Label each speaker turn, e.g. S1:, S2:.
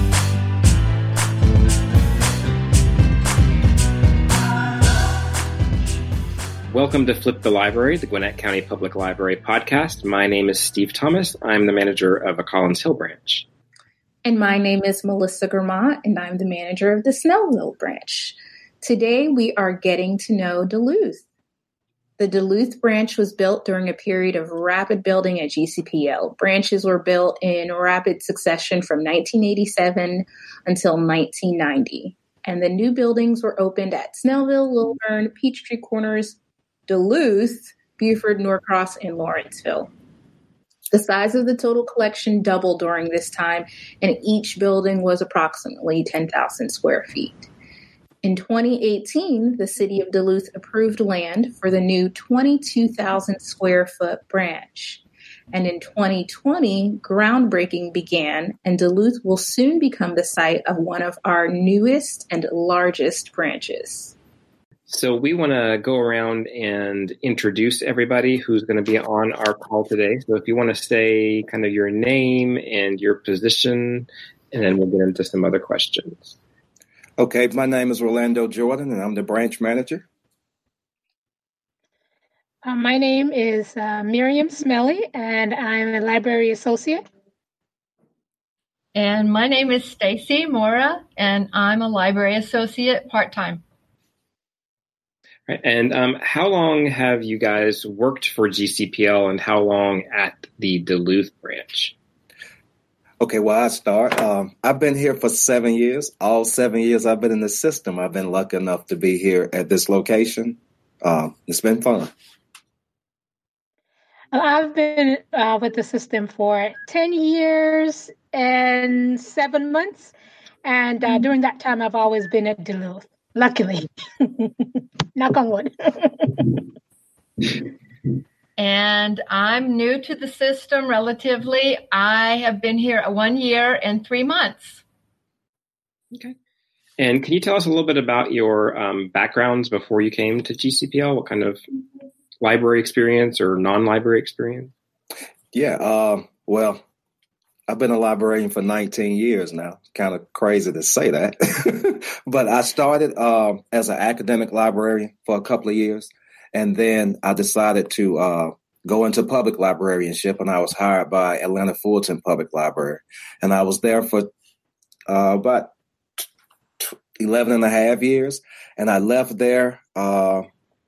S1: Welcome to Flip the Library, the Gwinnett County Public Library podcast. My name is Steve Thomas. I'm the manager of a Collins Hill branch.
S2: And my name is Melissa Germont, and I'm the manager of the Snellville branch. Today we are getting to know Duluth. The Duluth branch was built during a period of rapid building at GCPL. Branches were built in rapid succession from 1987 until 1990. And the new buildings were opened at Snellville, Lilburn, Peachtree Corners, Duluth, Buford, Norcross, and Lawrenceville. The size of the total collection doubled during this time, and each building was approximately 10,000 square feet. In 2018, the city of Duluth approved land for the new 22,000 square foot branch. And in 2020, groundbreaking began, and Duluth will soon become the site of one of our newest and largest branches.
S1: So we want to go around and introduce everybody who's going to be on our call today. So if you want to say kind of your name and your position, and then we'll get into some other questions.
S3: Okay, my name is Orlando Jordan, and I'm the branch manager.
S4: Uh, my name is uh, Miriam Smelly, and I'm a library associate.
S5: And my name is Stacy Mora, and I'm a library associate part time.
S1: Right. And um, how long have you guys worked for GCPL and how long at the Duluth branch?
S3: Okay, well, I start. Um, I've been here for seven years. All seven years I've been in the system. I've been lucky enough to be here at this location. Uh, it's been fun.
S4: I've been uh, with the system for 10 years and seven months. And uh, during that time, I've always been at Duluth luckily. Knock on wood.
S5: and I'm new to the system relatively. I have been here one year and three months.
S1: Okay. And can you tell us a little bit about your um, backgrounds before you came to GCPL? What kind of library experience or non-library experience?
S3: Yeah. Uh, well, I've been a librarian for 19 years now. Kind of crazy to say that. but I started uh, as an academic librarian for a couple of years. And then I decided to uh, go into public librarianship and I was hired by Atlanta Fulton Public Library. And I was there for uh, about 11 and a half years. And I left there uh,